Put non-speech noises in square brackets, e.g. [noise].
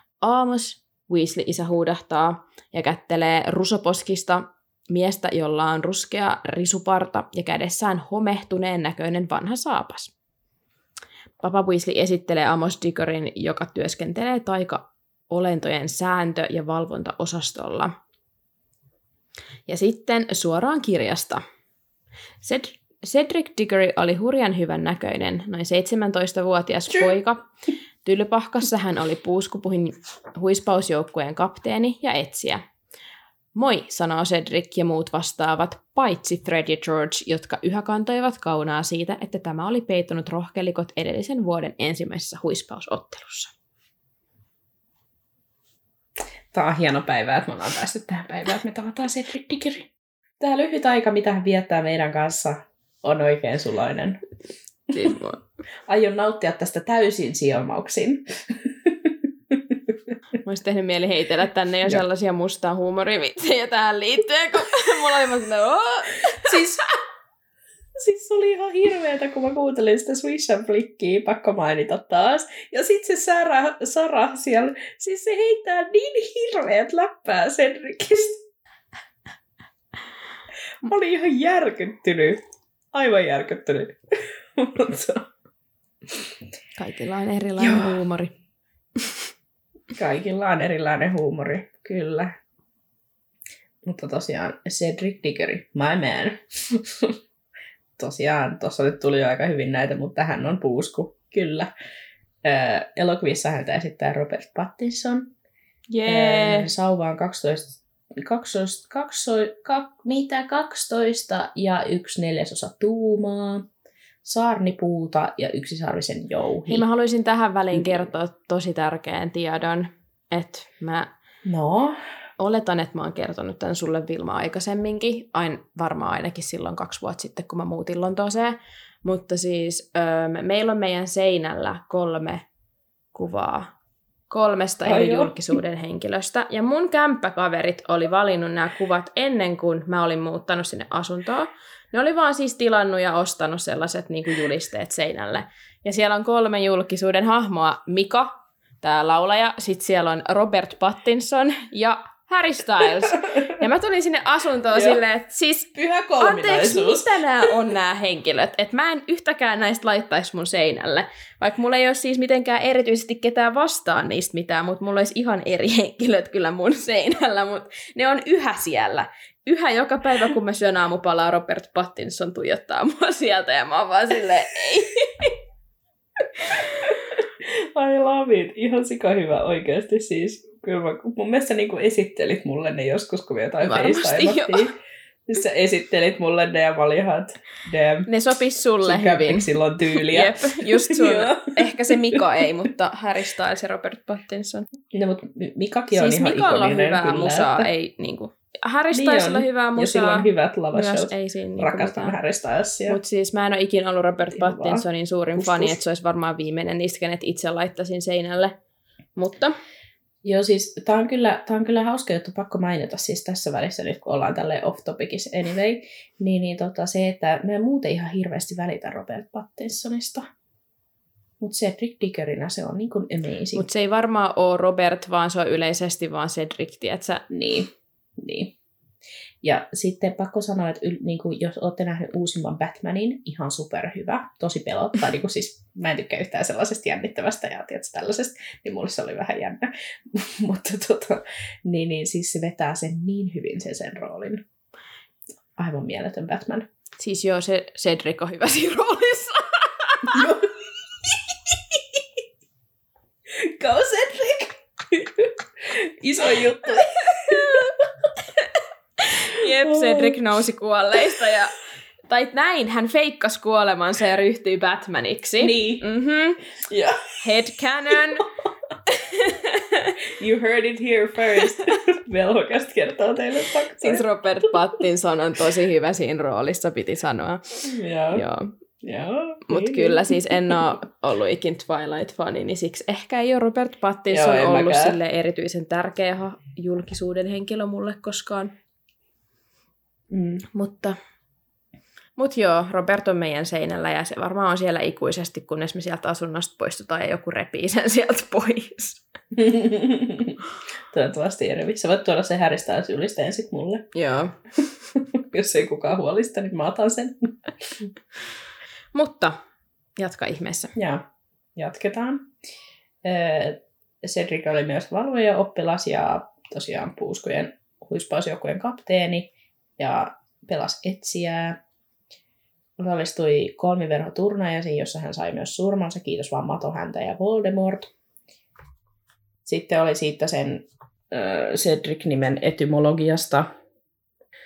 Amos, Weasley-isä huudahtaa ja kättelee rusoposkista miestä, jolla on ruskea risuparta ja kädessään homehtuneen näköinen vanha saapas. Papa Weasley esittelee Amos Diggorin, joka työskentelee taika-olentojen sääntö- ja valvontaosastolla. Ja sitten suoraan kirjasta. Ced- Cedric Diggory oli hurjan hyvän näköinen, noin 17-vuotias poika. Tylypahkassa hän oli puuskupuhin huispausjoukkueen kapteeni ja etsijä. Moi, sanoo Cedric ja muut vastaavat, paitsi Fred ja George, jotka yhä kantoivat kaunaa siitä, että tämä oli peitonut rohkelikot edellisen vuoden ensimmäisessä huispausottelussa. Tämä on hieno päivä, että me ollaan päästy tähän päivään, että me tavataan Cedric Diggory. Tämä lyhyt aika, mitä hän viettää meidän kanssa, on oikein suloinen. Siis mua- Aion nauttia tästä täysin sijoimauksin. Mä olisin tehnyt mieli heitellä tänne jo sellaisia mustaa huumorivitsejä tähän liittyen, kun mulla oli vaan siis, siis se oli ihan hirveetä, kun mä kuuntelin sitä Swish and Flickia, pakko mainita taas. Ja sit se Sara, Sara siellä, siis se heittää niin hirveät läppää Cedricistä. Mä olin ihan järkyttynyt. Aivan järkyttynyt. [laughs] Kaikilla on erilainen Joo. huumori. kaikilla on erilainen huumori, kyllä. Mutta tosiaan Cedric Diggory, my man. [laughs] tosiaan, tuossa nyt tuli jo aika hyvin näitä, mutta hän on puusku, kyllä. Öö, elokuvissa häntä esittää Robert Pattinson. Jee. Öö, sauva on 12, 12, 12, kak, mitä 12 ja yksi neljäsosa tuumaa. Saarnipuuta ja yksisarvisen jouhi. Hei, mä haluaisin tähän väliin kertoa tosi tärkeän tiedon, että mä No, oletan, että mä oon kertonut tämän sulle Vilma aikaisemminkin, ain, varmaan ainakin silloin kaksi vuotta sitten, kun mä muutin Lontooseen, mutta siis öö, meillä on meidän seinällä kolme kuvaa kolmesta eri julkisuuden [laughs] henkilöstä, ja mun kämppäkaverit oli valinnut nämä kuvat ennen kuin mä olin muuttanut sinne asuntoon. Ne oli vaan siis tilannut ja ostanut sellaiset niin kuin julisteet seinälle. Ja siellä on kolme julkisuuden hahmoa. Mika, tämä laulaja, sitten siellä on Robert Pattinson ja Harry Styles. Ja mä tulin sinne asuntoon [laughs] silleen, että siis pyhä anteeksi, mitä nämä on nämä henkilöt? Että mä en yhtäkään näistä laittaisi mun seinälle. Vaikka mulla ei ole siis mitenkään erityisesti ketään vastaan niistä mitään, mutta mulla olisi ihan eri [laughs] henkilöt kyllä mun seinällä, mutta ne on yhä siellä. Yhä joka päivä, kun mä syön aamupalaa, Robert Pattinson tuijottaa mua sieltä ja mä oon vaan silleen, ei. [laughs] I love it. Ihan sika hyvä oikeasti siis. Kyllä mä, mun mielestä niin esittelit mulle ne joskus, kun me jotain Varmasti. Siis sä esittelit mulle ne ja mä olin ihan, damn, Ne sopis sulle sun hyvin. on tyyliä. Jep, just sun. [laughs] Ehkä se Mika ei, mutta Harry Styles ja Robert Pattinson. No, mutta Mikakin on siis ihan Mikalla on hyvää kyllä, musaa, että- ei niinku... Harry Niin Stylesilla on. on hyvää Ja sillä musaa. on hyvät siinä niinku Rakastan. Harry Stylesia. Mutta siis mä en ole ikinä ollut Robert. Pattinsonin suurin Kus, fani, että se olisi varmaan viimeinen niistä, kenet itse laittaisin seinälle. Mutta Joo, siis tämä on, kyllä, tää on kyllä hauska juttu, pakko mainita siis tässä välissä nyt, kun ollaan tälle off topicissa anyway, niin, niin tota, se, että mä en muuten ihan hirveästi välitä Robert Pattinsonista. Mutta Cedric Diggerinä se on niin kuin amazing. mut se ei varmaan ole Robert, vaan se on yleisesti vaan Cedric, tietsä? Niin, niin. Ja sitten pakko sanoa, että yl, niin kuin, jos olette nähneet uusimman Batmanin, ihan superhyvä, tosi pelottaa. [laughs] niin kuin siis, mä en tykkää yhtään sellaisesta jännittävästä ja tietysti, tällaisesta, niin mulle se oli vähän jännä. [laughs] Mutta tota, niin, niin, siis se vetää sen niin hyvin sen, sen roolin. Aivan mieletön Batman. Siis joo, se Cedric on hyvä siinä roolissa. [laughs] Go Cedric! Iso juttu. Jep, Cedric nousi kuolleista ja... Tai näin, hän feikkasi kuolemansa ja ryhtyi Batmaniksi. Niin. Mhm. Ja. Headcanon. [laughs] You heard it here first. [laughs] Velhokas kertoo teille faktoja. siis Robert Pattinson on tosi hyvä siinä roolissa, piti sanoa. Joo. Joo. Joo. Mutta niin, kyllä siis en ole ollut ikin Twilight-fani, niin siksi ehkä ei ole Robert Pattinson Joo, ollut mäkään. sille erityisen tärkeä julkisuuden henkilö mulle koskaan. Mm. Mutta mut joo, Robert on meidän seinällä ja se varmaan on siellä ikuisesti, kunnes me sieltä asunnosta poistutaan ja joku repii sen sieltä pois. [laughs] Toivottavasti ei revi. Sä voit tuoda se häristää julisteen sit mulle. Joo. [laughs] Jos ei kukaan huolista, niin mä otan sen. [laughs] Mutta jatka ihmeessä. Ja jatketaan. Ö, Cedric oli myös valvoja oppilas ja tosiaan puuskojen huispausjoukkueen kapteeni ja pelasi etsijää. Osallistui kolmiverhoturnajasiin, jossa hän sai myös surmansa, kiitos vaan Mato häntä ja Voldemort. Sitten oli siitä sen ö, Cedric-nimen etymologiasta.